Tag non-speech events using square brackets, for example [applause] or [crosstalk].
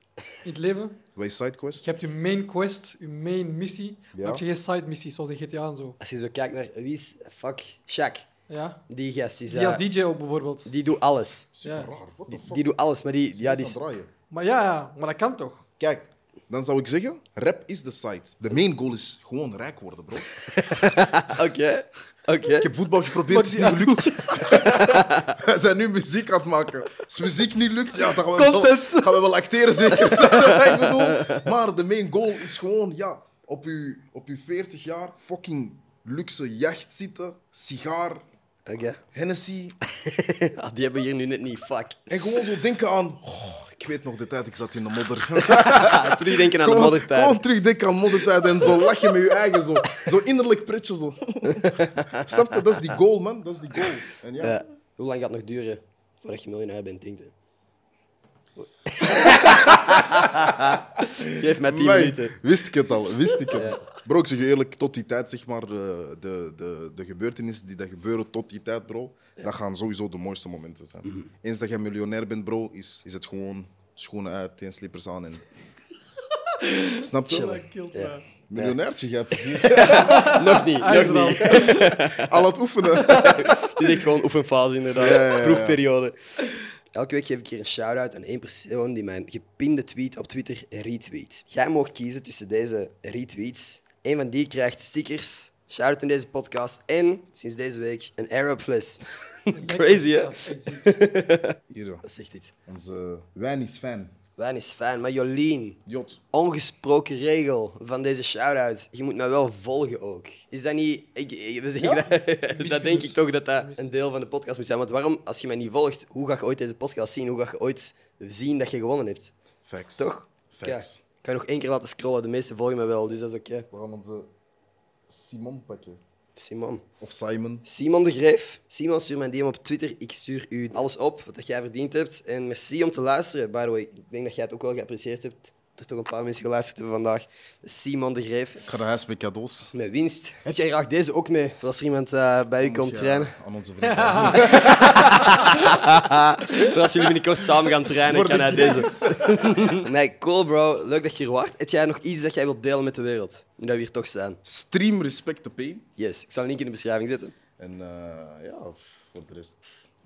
in het leven? Wij sidequest? Je hebt je main quest, je main missie. Ja. Dan heb je geen side missie, zoals in GTA en zo. Als je zo kijkt naar wie is fuck Shaq. Ja. Die gast is... eh, Die als DJ ook bijvoorbeeld. die doet alles. Super Ja. raar, what the fuck? Die doet alles, maar die... Ja, die is is- aan het draaien. Maar ja, ja, maar dat kan toch? Kijk, dan zou ik zeggen, rap is de site. De main goal is gewoon rijk worden, bro. [laughs] Oké. Oké. Ik heb voetbal geprobeerd, het is niet gelukt. [laughs] Wij zijn nu muziek aan het maken. Als muziek niet lukt, ja, dan gaan we, wel, Content. gaan we wel acteren, zeker. [laughs] Snap je wat ik bedoel? Maar de main goal is gewoon, ja, op je, op uw 40 jaar fucking luxe jacht zitten, sigaar, Oké. Hennessy. Ah, Die hebben we hier nu net niet. Fuck. En gewoon zo denken aan, "Oh, ik weet nog de tijd, ik zat in de modder. [laughs] Ah, Terugdenken aan de Gewoon, moddertijd. gewoon terugdenken aan moddertijd en zo lach je met je eigen zo. Zo innerlijk pretje [laughs] zo. Snap je? Dat is die goal, man. Dat is die goal. En ja, Ja. Eh, Hoe lang gaat het nog duren voordat je miljonair bent, denk je? [laughs] Geef mij 10 Amai, minuten. wist ik het al. Wist ik het. Bro, ik zeg je eerlijk, tot die tijd, zeg maar, eh, de, de, de gebeurtenissen die dat gebeuren tot die tijd, bro, dat gaan sowieso de mooiste momenten zijn. Mhm. Eens dat jij miljonair bent, bro, is, is het gewoon schoenen uit, geen slippers [laughs] aan en... Snap je? Kilt Ja. me. Miljonairtje, jij precies. [laughs] Nog niet, Hij is er nog niet. [laughs] al. Al aan het oefenen. Dit is echt gewoon oefenfase, inderdaad. Ja, ja, ja. Proefperiode. Elke week geef ik hier een shout-out aan één persoon die mijn gepinde tweet op Twitter retweet. Jij mag kiezen tussen deze retweets. Eén van die krijgt stickers, shout-out in deze podcast en, sinds deze week, een Arab fles. [laughs] Crazy, hè? Dat is echt ziek. Hier, joh. Wat zegt dit? onze wijn is fijn. Wijn is fijn, maar Jolien, Jot. ongesproken regel van deze shout-out. Je moet mij wel volgen ook. Is dat niet... Ik, ik- we zeggen [laughs] dat, dat denk ik toch dat dat een deel van de podcast moet zijn. Want waarom, als je mij niet volgt, hoe ga je ooit deze podcast zien? Hoe ga je ooit zien dat je gewonnen hebt? Facts. Toch? Facts. Kijk, ik kan je nog één keer laten scrollen. De meesten volgen me wel, dus dat is oké. We gaan onze Simon pakken. Simon. Of Simon. Simon de Greef. Simon, stuur mijn DM op Twitter. Ik stuur u alles op wat dat jij verdiend hebt. En merci om te luisteren. By the way, ik denk dat jij het ook wel geapprecieerd hebt. Dat er toch een paar mensen geluisterd hebben vandaag. Simon de Greef. Ik ga naar huis met cadeaus. Met winst. Heb jij graag deze ook mee? Voor als er iemand eh, bij u komt Ja, trainen. Aan onze vrienden. [laughs] Voor als jullie binnenkort samen gaan trainen, Voor kan de hij deze. [laughs] nee, cool bro. Leuk dat je hier wacht. Heb jij nog iets dat jij wilt delen met de wereld? Nu dat we hier toch zijn. Stream Respect the Pain. Yes, ik zal een link in de beschrijving zetten. En eh, ja, voor de rest.